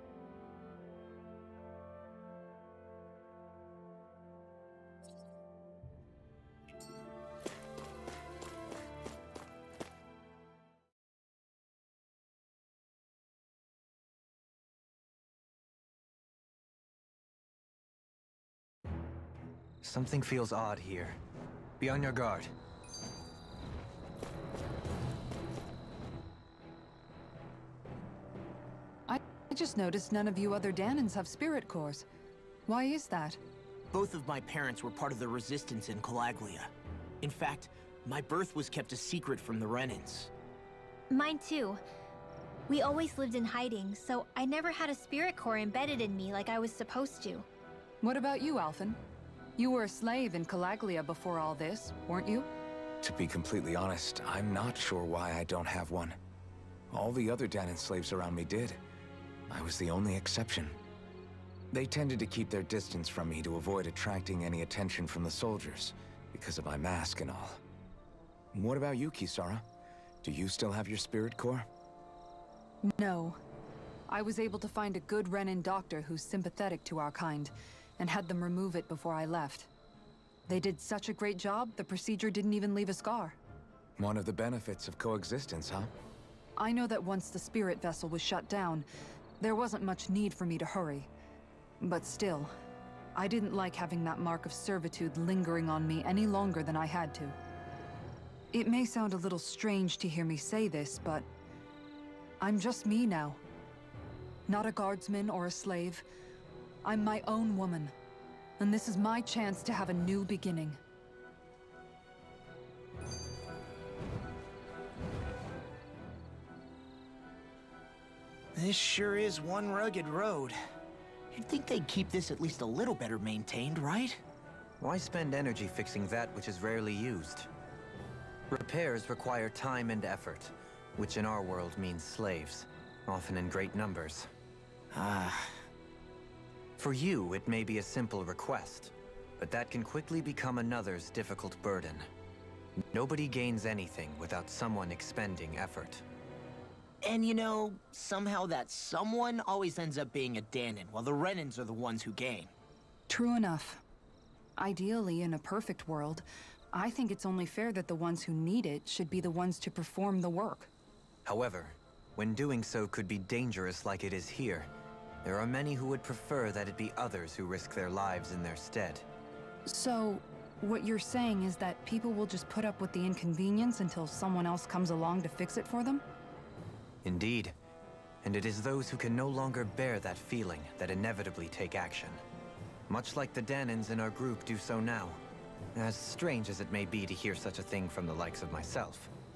Something feels odd here. Be on your guard. I just noticed none of you other Dahnans have spirit cores. Why is that? Both of my parents were part of the resistance in Calaglia. In fact, my birth was kept a secret from the Renans. Mine too. We always lived in hiding, so I never had a spirit core embedded in me like I was supposed to. What about you, Alphen? You were a slave in Calaglia before all this, weren't you? To be completely honest, I'm not sure why I don't have one. All the other Dahnan slaves around me did. I was the only exception. They tended to keep their distance from me to avoid attracting any attention from the soldiers, because of my mask and all. What about you, Kisara? Do you still have your spirit core? No. I was able to find a good Renan doctor who's sympathetic to our kind, and had them remove it before I left. They did such a great job, the procedure didn't even leave a scar. One of the benefits of coexistence, huh? I know that once the spirit vessel was shut down, there wasn't much need for me to hurry. But still, I didn't like having that mark of servitude lingering on me any longer than I had to. It may sound a little strange to hear me say this, but... I'm just me now. Not a guardsman or a slave. I'm my own woman. And this is my chance to have a new beginning. This sure is one rugged road. You'd think they'd keep this at least a little better maintained, right? Why spend energy fixing that which is rarely used? Repairs require time and effort, which in our world means slaves, often in great numbers. Ah. For you, it may be a simple request, but that can quickly become another's difficult burden. Nobody gains anything without someone expending effort. And you know, somehow that someone always ends up being a Dahnan, while the Renans are the ones who gain. True enough. Ideally, in a perfect world, I think it's only fair that the ones who need it should be the ones to perform the work. However, when doing so could be dangerous like it is here, there are many who would prefer that it be others who risk their lives in their stead. So, what you're saying is that people will just put up with the inconvenience until someone else comes along to fix it for them? Indeed. And it is those who can no longer bear that feeling that inevitably take action. Much like the Dahnans in our group do so now. As strange as it may be to hear such a thing from the likes of myself.